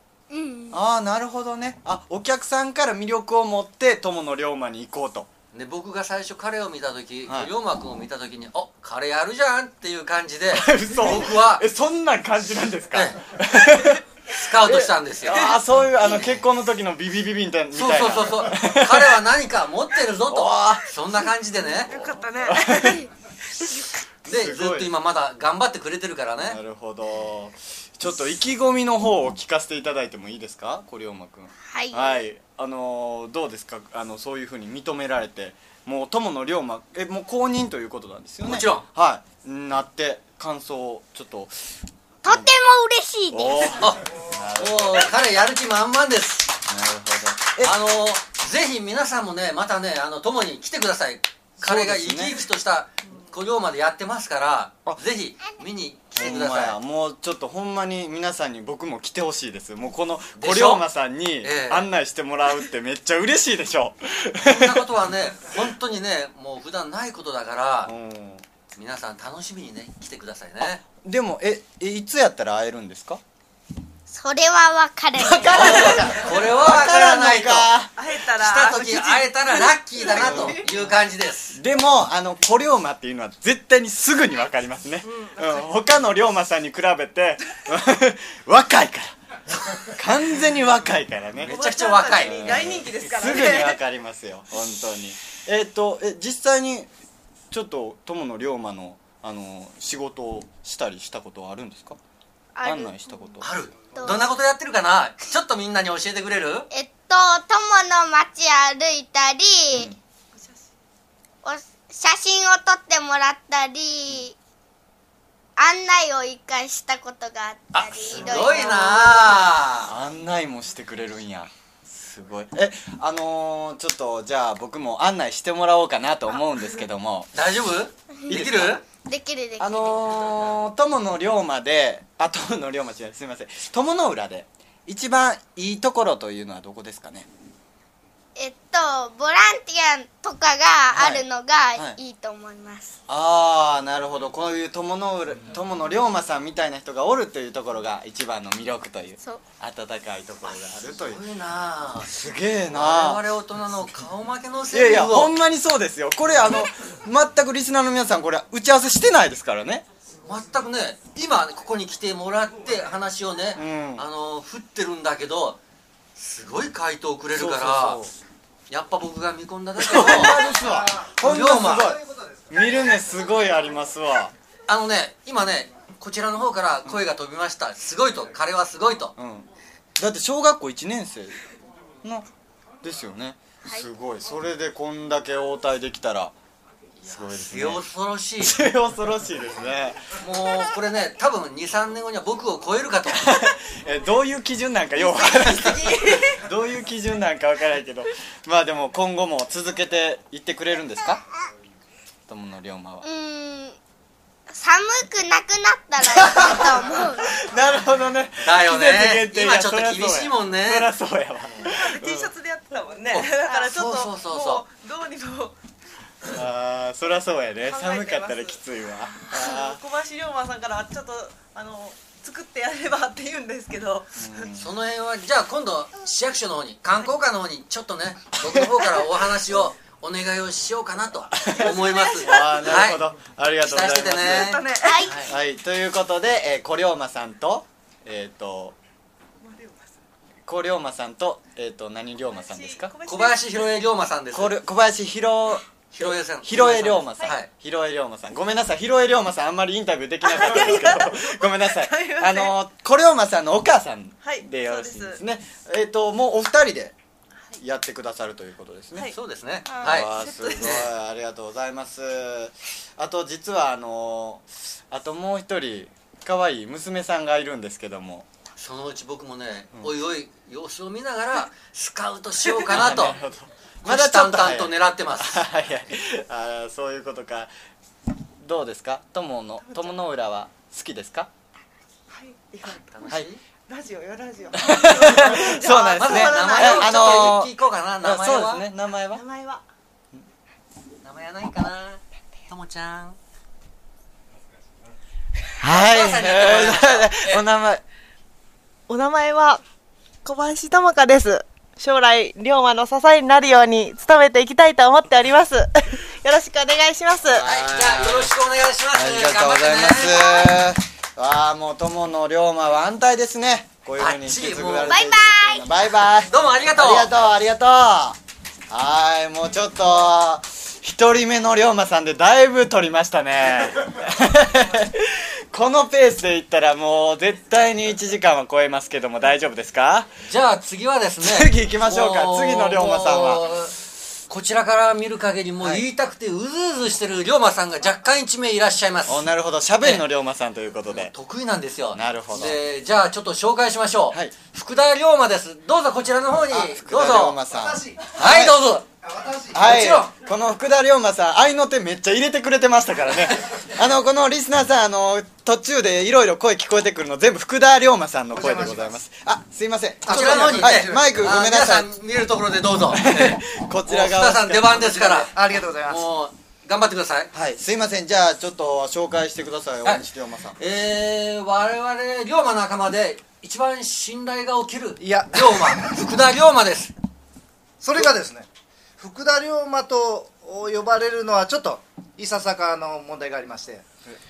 うん。ああなるほどねあお客さんから魅力を持って友の龍馬に行こうとで僕が最初彼を見た時、はい龍馬くんを見た時に「お彼やるじゃん」っていう感じで 嘘僕はえそんな感じなんですか えスカウトしたんですよああそういうあの結婚の時のビビビビみたいなそうそうそうそう彼は何か持ってる ぞとおーそんな感じでねよかったねですずごっいと今まだ頑張ってくれてるからなねるほどちょっと意気込みの方を聞かせていただいてもいいですか小龍馬くんはい。はいあのーどうですかあのそういうふうに認められてもう友の龍馬えもう公認ということなんですよねもちろんはいなって感想をちょっととても嬉しいです。おーなるほあもう彼やる気満々ですどえあのぜひ皆さんもねまたねあの共に来てください彼がそうで生すきね生きとした小龍馬でやってますからあぜひ見に来てほくんだまやさいもうちょっとほんまに皆さんに僕も来てほしいですもうこので小し龍ょ馬さんにええ案内してもらうってめっちゃ嬉しいでしょ、そんなことはね本当にねもう普段ないことだから皆さん楽しみにね来てくださいねうん、でもええいつやったら会えるんですかそれはわからない。これは分からないと会えたらした時あの会えたらラッキーだなという感じですでもあの小龍馬っていうのは絶対にすぐに分かりますね、うん他の龍馬さんに比べて 若いから完全に若いからねめちゃくちゃ若いおばちゃんたちに大人気ですからすねぐに分かりますよ本当にえっ、とえ実際にちょっと友の龍馬のあの仕事をしたりしたことはあるんですかある案内したことあるどうどんなことやってるかなちょっとみんなに教えてくれるえっと、友の街歩いたり、お写真を撮ってもらったり、案内を一回したことがあったありすいごろいいろなあ案内もしてくれるんやすごいえあのー、ちょっとじゃあ僕も案内してもらおうかなと思うんですけど も大丈夫できるできるできるあのー、友の龍馬であ友の龍馬違うすみません友の浦で一番いいところというのはどこですかねえっとボランティアとかがあるのはがいいいと思います、ああなるほどこういう友の浦友の龍馬さんみたいな人がおるというところが一番の魅力というそう温かいところがあるというすごいなあすげえな我々大人の顔負けのいセやいリやフほをんまにそうですよこれあ の全くリスナーの皆さんこれ打ち合わせしてないですからね全くね今ここに来てもらって話をね、うんあの振ってるんだけどすごい回答くれるからそうそうやっぱ僕が見込んだだけほんまどです わほんますごい見る目すごいありますわあのね今ねこちらの方から声が飛びましたすごいと彼はすごいとうんだって小学校1年生のですよね、はいすごいそれでこんだけ応対できたらすごいですね強恐ろしい強恐ろしいですねもうこれね多分23年後には僕を超えるかと思う えどういう基準なんかようわ からんけどどういう基準なんかわからんけどまあでも今後も続けていってくれるんですか友野龍馬はうーん寒くなくなったらいいと思うなるほどねだよね季節限定今やちょっとそりゃそうや厳しいもんねそりゃそうやわ T シャツでやってたもんね だからちょっとそうそうそうもうどうにもあーそりゃそうやね考えてます寒かったらきついわあ小林龍馬さんからちょっとあの作ってやればって言うんですけどその辺はじゃあ今度市役所の方に観光課の方にちょっとね 僕の方からお話をお願いをしようかなと思いますーあーなるほど、はありがい、と期うございま待してすてねちょっとねはいはい、ということで、えー、小龍馬さんと、えっ、と、小龍馬さんと、えっ、と、何龍馬さんですか。小林弘恵龍馬さんです小龍小林博、広江さん広江龍馬さん、はい広江龍馬さん、ごめんなさい、広江龍馬さん、あんまりインタビューできなかったんですけど。 ごめんなさいすいま、せんあの、小龍馬さんのお母さんはい、でよろしいですね。えっ、と、もうお二人で、やってくださるということですね。はいそうですねあはいわあ すごいありがとうございますあと実はあのあともう一人可愛い娘さんがいるんですけどもそのうち僕もね、おいおい様子を見ながらスカウトしようか な とままだだちちょゃっんとと早い狙ってます はいはいあーそういうことかどうですか友の友の浦は好きですかはい意外と楽しはいラジオよラジ オそうなんでますずねは名前をちょっと聞こうかな、あ名のー前はそうですね名前は名前は名前はないかなともちゃんはいお父さんにやってもらいま したお名前お名前は小林玉香です将来龍馬の支えになるように努めていきたいと思っておりますよろしくお願いしますはいじゃあよろしくお願いしますありがとうございます頑張ってねわあもう友の龍馬は安泰ですねこういうふうにあ引っちき継ぐられてバイるバイバイバイどうもありがとうありがとうありがとうはーいもうちょっと一人目の龍馬さんでだいぶ取りましたね このペースでいったらもう絶対に1時間は超えますけども大丈夫ですかじゃあ次はですね次行きましょうかも次の龍馬さんはもうこちらから見る限りもうはい言いたくてうずうずしてる龍馬さんが若干一名いらっしゃいますおなるほどしゃべりの龍馬さんということで得意なんですよなるほどでじゃあちょっと紹介しましょう、はい福田龍馬ですどうぞこちらの方にあどう福田龍馬ぞさんはいどうぞはいもちろん、この福田龍馬さん愛の手めっちゃ入れてくれてましたから ねあのこのリスナーさんあの途中でいろいろ声聞こえてくるの全部福田龍馬さんの声でございますあすいませんこちらの方に、はいねマイクごめんなさいあ皆さん見るところ でどうぞええこちらもうが福田さん出番ですからありがとうございます。もう頑張ってくださいはいすいませんじゃあちょっと紹介してくださいはい大西龍馬さんえー、我々龍馬仲間で一番信頼が起きるいや龍馬福田龍馬ですそれがですね、福田龍馬と呼ばれるのはちょっといささかの問題がありまして、